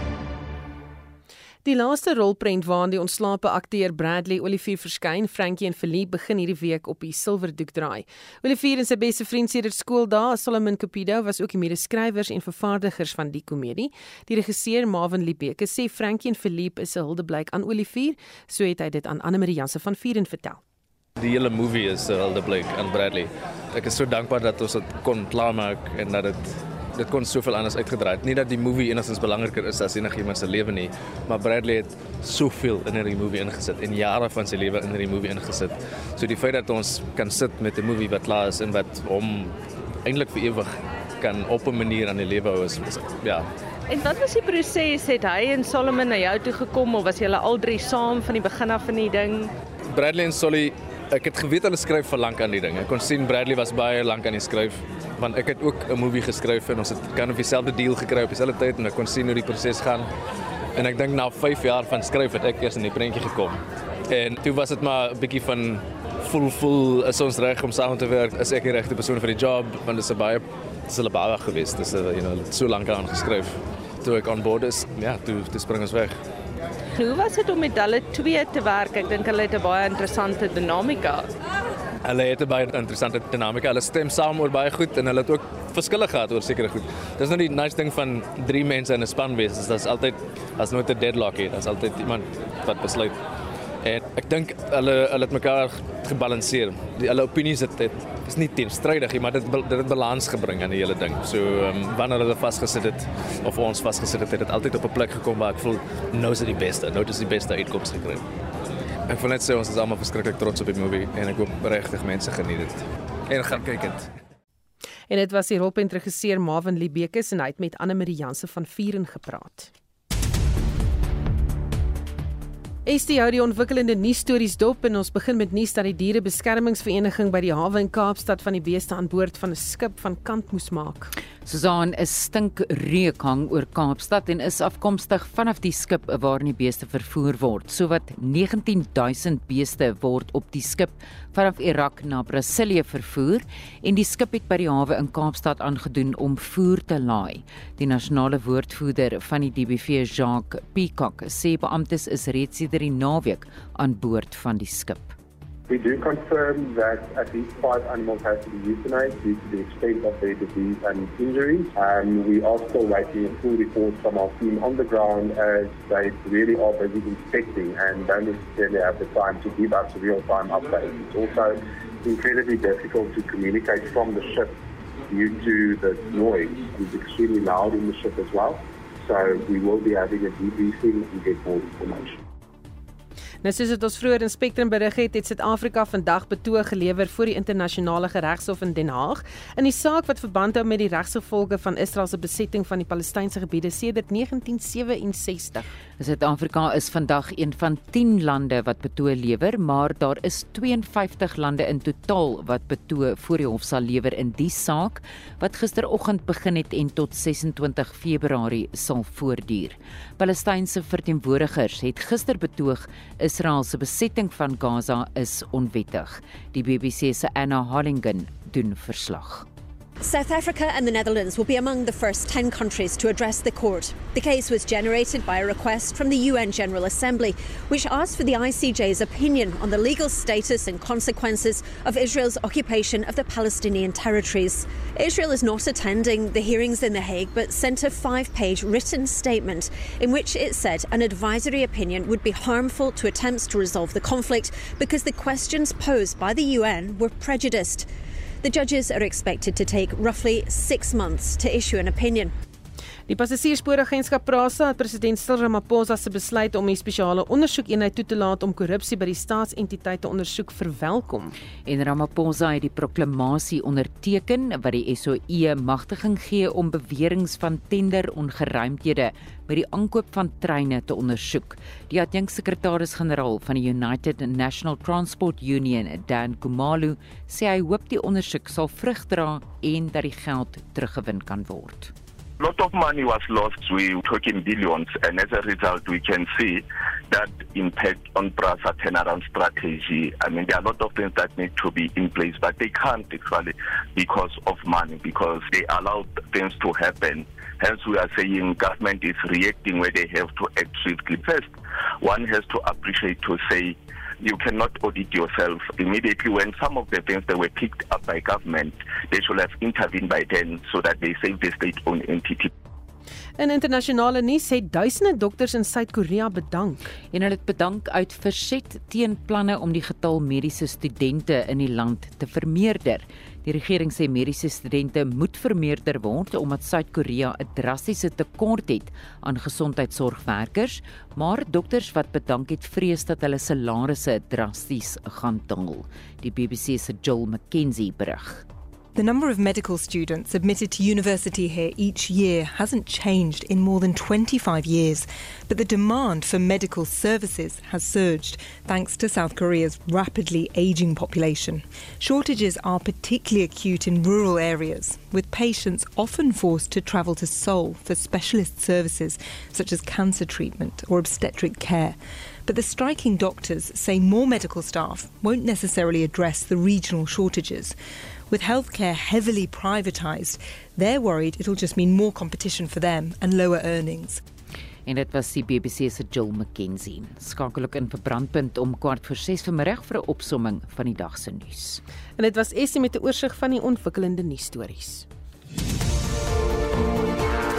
Die laaste rolprent waarin die ontslape akteur Bradley Olivier verskyn, Frankie en Philippe begin hierdie week op die silwerdoek draai. Olivier en sy beste vriend sedert skooldae, Solomon Cupido, was ook die medeskrywers en vervaardigers van die komedie. Die regisseur Marvin Libeke sê Frankie en Philippe is 'n huldeblyk aan Olivier, so het hy dit aan Anne Marie Jansen van Vieren vertel. Die hele movie is 'n huldeblyk aan Bradley. Ek is so dankbaar dat ons dit kon klaarmaak en dat dit dit kon soveel anders uitgedraai het. Nie dat die movie enigstens belangriker is as enigiemand se lewe nie, maar Bradley het soveel in hierdie movie ingesit en jare van sy lewe in hierdie movie ingesit. So die feit dat ons kan sit met 'n movie wat klaar is en wat hom eintlik vir ewig kan op 'n manier aan die lewe hou is, is ja. En wat was die proses? Het hy en Solomon na jou toe gekom of was julle al drie saam van die begin af van die ding? Bradley en Solly ek het geweet hulle skryf vir lank aan die ding. Ek kon sien Bradley was baie lank aan die skryf want ek het ook 'n movie geskryf en ons het kan of dieselfde deal gekry op dieselfde tyd en ek kon sien hoe die proses gaan. En ek dink na 5 jaar van skryf het ek eers in die prentjie gekom. En toe was dit maar 'n bietjie van voel voel is ons reg om saam te werk. Is ek die regte persoon vir die job want dit is 'n baie dis 'n baie gewees. Dis 'n you know so lank aan geskryf. Toe ek aan boord is, ja, toe toe spring ons weg. Hoe was dit om met hulle twee te werk? Ek dink hulle het 'n baie interessante dinamika. Hulle het 'n baie interessante dinamika. Hulle stem saam oor baie goed en hulle het ook verskille gehad oor sekere goed. Dis nou die nice ding van drie mense in 'n span wees, is dat altyd as nooit 'n deadlock het. Daar's altyd iemand wat besluit. En ek dink hulle hulle het mekaar gebalanseer. Die hulle opinies het dit is nie teenstrydig nie, maar dit dit het balans gebring aan die hele ding. So um, wanneer hulle vasgesit het of ons vasgesit het, het dit altyd op 'n plek gekom waar ek voel nou is dit die beste. Nou is die beste uitkoms gekry. Ek wil net sê ons is almal verskriklik trots op die movie en ek hoop regtig mense geniet dit. En gaan kyk dit. En dit was die rolprent regisseur Marvin Libekes en hy het met Anne Marie Jansen van Vieren gepraat. Estie hou die ontwikkelende nuusstories dop en ons begin met nuus dat die dierebeskermingsvereniging by die hawe in Kaapstad van die beeste aan boord van 'n skip van kant moes maak. Susan is stink reuk hang oor Kaapstad en is afkomstig vanaf die skip waarin die beeste vervoer word. Sowat 19000 beeste word op die skip vanaf Irak na Brasilië vervoer en die skip het by die hawe in Kaapstad aangedoen om voer te laai. Die nasionale woordvoerder van die DBV, Jacques Peacock, sê beamptes is reeds die naweek aan boord van die skip. We do confirm that at least five animals have to be euthanized due to the extent of their disease and injuries. And um, we are still waiting a full report from our team on the ground as they really are busy inspecting and don't necessarily have the time to give us real-time updates. It's also incredibly difficult to communicate from the ship due to the noise. It's extremely loud in the ship as well. So we will be having a debriefing and get more information. Nou soos dit ons vroeër in Spectrum berig het, het Suid-Afrika vandag betoog gelewer voor die internasionale geregshof in Den Haag in die saak wat verband hou met die regsgevolge van Israel se besetting van die Palestynse gebiede sedert 1967. Suid-Afrika is vandag een van 10 lande wat betoog lewer, maar daar is 52 lande in totaal wat betoog voor die hof sal lewer in die saak wat gisteroggend begin het en tot 26 Februarie sal voortduur. Palestynse verteenwoordigers het gister betoog Israel se besetting van Gaza is onwettig. Die BBC se Anna Hollingen doen verslag. South Africa and the Netherlands will be among the first 10 countries to address the court. The case was generated by a request from the UN General Assembly, which asked for the ICJ's opinion on the legal status and consequences of Israel's occupation of the Palestinian territories. Israel is not attending the hearings in The Hague, but sent a five page written statement in which it said an advisory opinion would be harmful to attempts to resolve the conflict because the questions posed by the UN were prejudiced. The judges are expected to take roughly six months to issue an opinion. Die passasierspooragentskap PRASA het president Cyril Ramaphosa se besluit om 'n spesiale ondersoekeenheid toe te laat om korrupsie by die staatsentiteite ondersoek verwelkom. En Ramaphosa het die proklamasie onderteken wat die SOE magtiging gee om beweringe van tenderongeruimthede by die aankoop van treine te ondersoek. Die adjunksekretaris-generaal van die United National Transport Union, Dan Kumalu, sê hy hoop die ondersoek sal vrug dra en dat die geld teruggewin kan word. Lot of money was lost. We're talking billions, and as a result, we can see that impact on PRASA turnaround strategy. I mean, there are a lot of things that need to be in place, but they can't actually because of money, because they allowed things to happen. Hence, we are saying government is reacting where they have to act swiftly. First, one has to appreciate to say you cannot audit yourself immediately when some of the things that were picked up by government, they should have intervened by then so that they save the state-owned entity. In internasionale nuus het duisende dokters in Suid-Korea bedank en hulle het bedank uit verset teen planne om die getal mediese studente in die land te vermeerder. Die regering sê mediese studente moet vermeerder word omdat Suid-Korea 'n drastiese tekort het aan gesondheidsorgwerkers, maar dokters wat bedank het vrees dat hulle salarisse drasties gaan daal. Die BBC se Joel McKenzie berig. The number of medical students admitted to university here each year hasn't changed in more than 25 years, but the demand for medical services has surged thanks to South Korea's rapidly aging population. Shortages are particularly acute in rural areas, with patients often forced to travel to Seoul for specialist services such as cancer treatment or obstetric care. But the striking doctors say more medical staff won't necessarily address the regional shortages. With healthcare heavily privatised, they're worried it'll just mean more competition for them and lower earnings. En dit was die BBC se Jill McKenzie. Skakel ook in vir brandpunt om kwart voor 6 vanmiddag vir 'n opsomming van die dag se nuus. En dit was Essie met 'n oorsig van die ontwikkelende nuusstories.